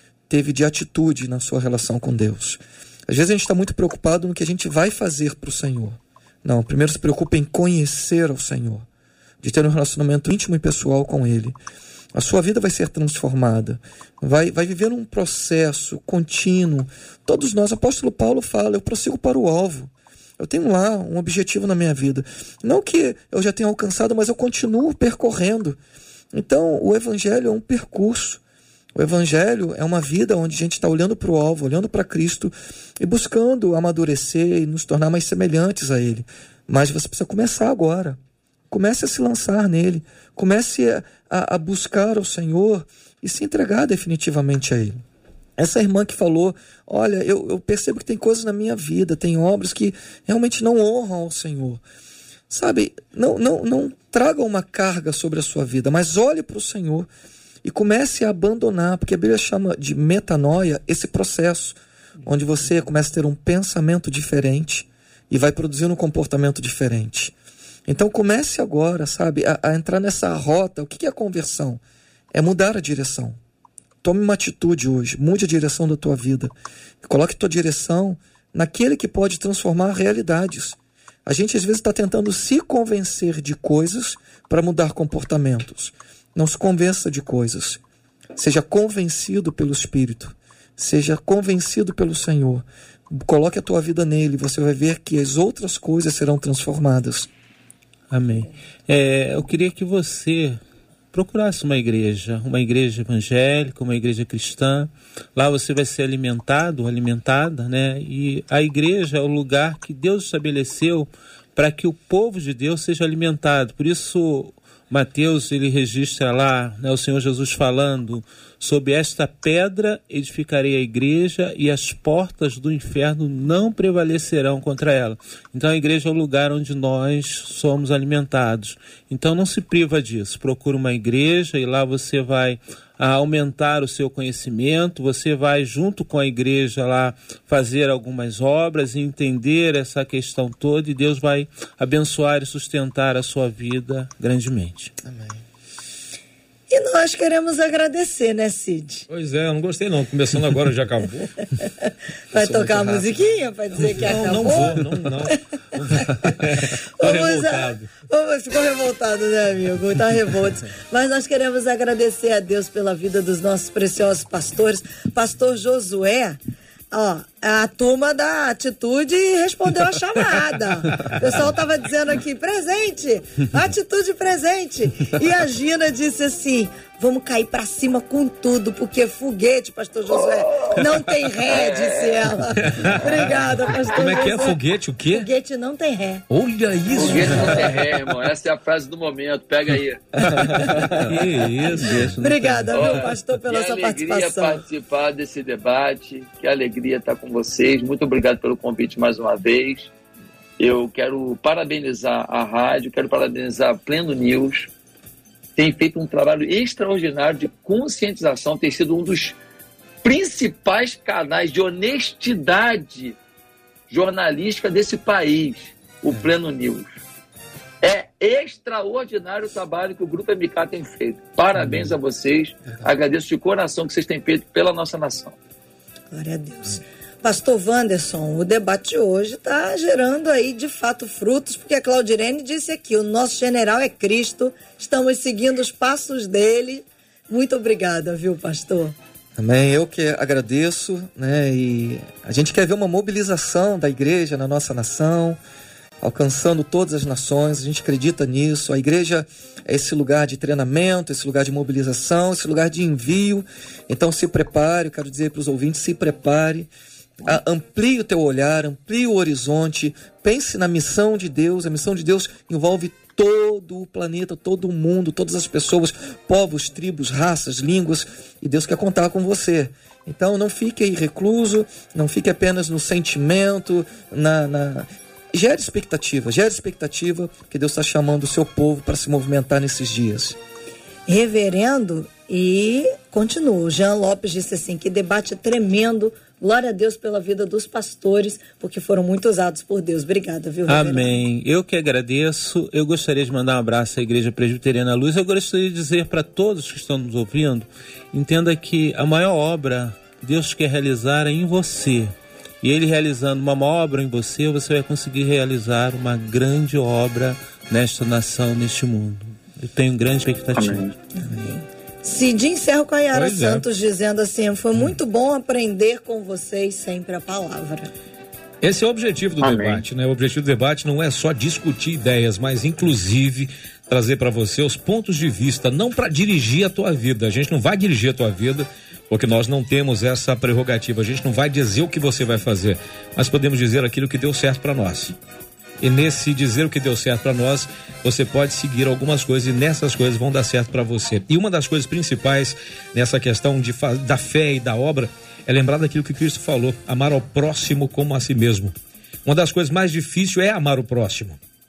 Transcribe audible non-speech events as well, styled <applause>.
teve de atitude na sua relação com Deus. Às vezes a gente está muito preocupado no que a gente vai fazer para o Senhor. Não, primeiro se preocupe em conhecer ao Senhor, de ter um relacionamento íntimo e pessoal com Ele. A sua vida vai ser transformada, vai, vai viver um processo contínuo. Todos nós, o apóstolo Paulo fala, eu prossigo para o alvo. Eu tenho lá um objetivo na minha vida. Não que eu já tenha alcançado, mas eu continuo percorrendo. Então, o Evangelho é um percurso. O Evangelho é uma vida onde a gente está olhando para o alvo, olhando para Cristo e buscando amadurecer e nos tornar mais semelhantes a Ele. Mas você precisa começar agora. Comece a se lançar nele. Comece a, a, buscar o Senhor e se entregar definitivamente a Ele. Essa irmã que falou: Olha, eu, eu percebo que tem coisas na minha vida, tem obras que realmente não honram ao Senhor. Sabe, não, não, não traga uma carga sobre a sua vida, mas olhe para o Senhor e comece a abandonar, porque a Bíblia chama de metanoia esse processo, onde você começa a ter um pensamento diferente e vai produzindo um comportamento diferente. Então comece agora, sabe, a, a entrar nessa rota. O que é conversão? É mudar a direção. Tome uma atitude hoje, mude a direção da tua vida. Coloque tua direção naquele que pode transformar realidades. A gente às vezes está tentando se convencer de coisas para mudar comportamentos. Não se convença de coisas. Seja convencido pelo Espírito. Seja convencido pelo Senhor. Coloque a tua vida nele. Você vai ver que as outras coisas serão transformadas. Amém. É, eu queria que você procurasse uma igreja, uma igreja evangélica, uma igreja cristã. Lá você vai ser alimentado, alimentada, né? E a igreja é o lugar que Deus estabeleceu para que o povo de Deus seja alimentado. Por isso Mateus ele registra lá né, o Senhor Jesus falando sobre esta pedra edificarei a igreja e as portas do inferno não prevalecerão contra ela. Então a igreja é o lugar onde nós somos alimentados. Então não se priva disso. Procura uma igreja e lá você vai a aumentar o seu conhecimento, você vai junto com a igreja lá fazer algumas obras e entender essa questão toda e Deus vai abençoar e sustentar a sua vida grandemente. Amém. E nós queremos agradecer, né, Cid? Pois é, eu não gostei não. Começando agora já acabou. <laughs> Vai tocar a musiquinha para dizer que não, acabou? Não vou, não, não. <laughs> vamos, revoltado. Vamos, ficou revoltado, né, amigo? Tá revolto. Mas nós queremos agradecer a Deus pela vida dos nossos preciosos pastores. Pastor Josué, ó, a turma da atitude respondeu a chamada. O pessoal tava dizendo aqui, presente, atitude presente. E a Gina disse assim: vamos cair para cima com tudo, porque foguete, pastor Josué, não tem ré, disse ela. Obrigada, pastor Como é que é foguete? O quê? Foguete não tem ré. Olha isso, Foguete não tem ré, irmão. Essa é a frase do momento. Pega aí. que isso, <laughs> Obrigada, Olha, meu pastor, pela que sua alegria participação. participar desse debate. Que alegria estar com vocês. Muito obrigado pelo convite mais uma vez. Eu quero parabenizar a rádio, quero parabenizar a Pleno News. Tem feito um trabalho extraordinário de conscientização, tem sido um dos principais canais de honestidade jornalística desse país, o Pleno News. É extraordinário o trabalho que o Grupo MK tem feito. Parabéns a vocês. Agradeço de coração que vocês têm feito pela nossa nação. Glória a Deus. Pastor Wanderson, o debate de hoje está gerando aí de fato frutos, porque a Claudirene disse aqui: o nosso general é Cristo, estamos seguindo os passos dele. Muito obrigada, viu, pastor? Amém. Eu que agradeço, né? E a gente quer ver uma mobilização da igreja na nossa nação, alcançando todas as nações. A gente acredita nisso. A igreja é esse lugar de treinamento, esse lugar de mobilização, esse lugar de envio. Então se prepare, eu quero dizer para os ouvintes, se prepare. A- Amplie o teu olhar, amplie o horizonte, pense na missão de Deus. A missão de Deus envolve todo o planeta, todo o mundo, todas as pessoas, povos, tribos, raças, línguas, e Deus quer contar com você. Então não fique aí recluso, não fique apenas no sentimento, na, na... gere expectativa, gere expectativa que Deus está chamando o seu povo para se movimentar nesses dias. Reverendo, e continua. O Jean Lopes disse assim: que debate tremendo. Glória a Deus pela vida dos pastores, porque foram muito usados por Deus. Obrigada, viu, reverendo? Amém. Eu que agradeço. Eu gostaria de mandar um abraço à Igreja Presbiteriana Luz. Eu gostaria de dizer para todos que estão nos ouvindo, entenda que a maior obra Deus quer realizar é em você. E ele realizando uma obra em você, você vai conseguir realizar uma grande obra nesta nação, neste mundo. Eu tenho grande expectativa. Amém. Amém. Cid encerro com a Yara pois é. Santos é. dizendo assim: foi muito bom aprender com vocês sempre a palavra. Esse é o objetivo do Amém. debate, né? O objetivo do debate não é só discutir ideias, mas inclusive trazer para você os pontos de vista, não para dirigir a tua vida. A gente não vai dirigir a tua vida, porque nós não temos essa prerrogativa. A gente não vai dizer o que você vai fazer, mas podemos dizer aquilo que deu certo para nós. E nesse dizer o que deu certo para nós, você pode seguir algumas coisas e nessas coisas vão dar certo para você. E uma das coisas principais nessa questão de, da fé e da obra é lembrar daquilo que Cristo falou: amar ao próximo como a si mesmo. Uma das coisas mais difíceis é amar o próximo.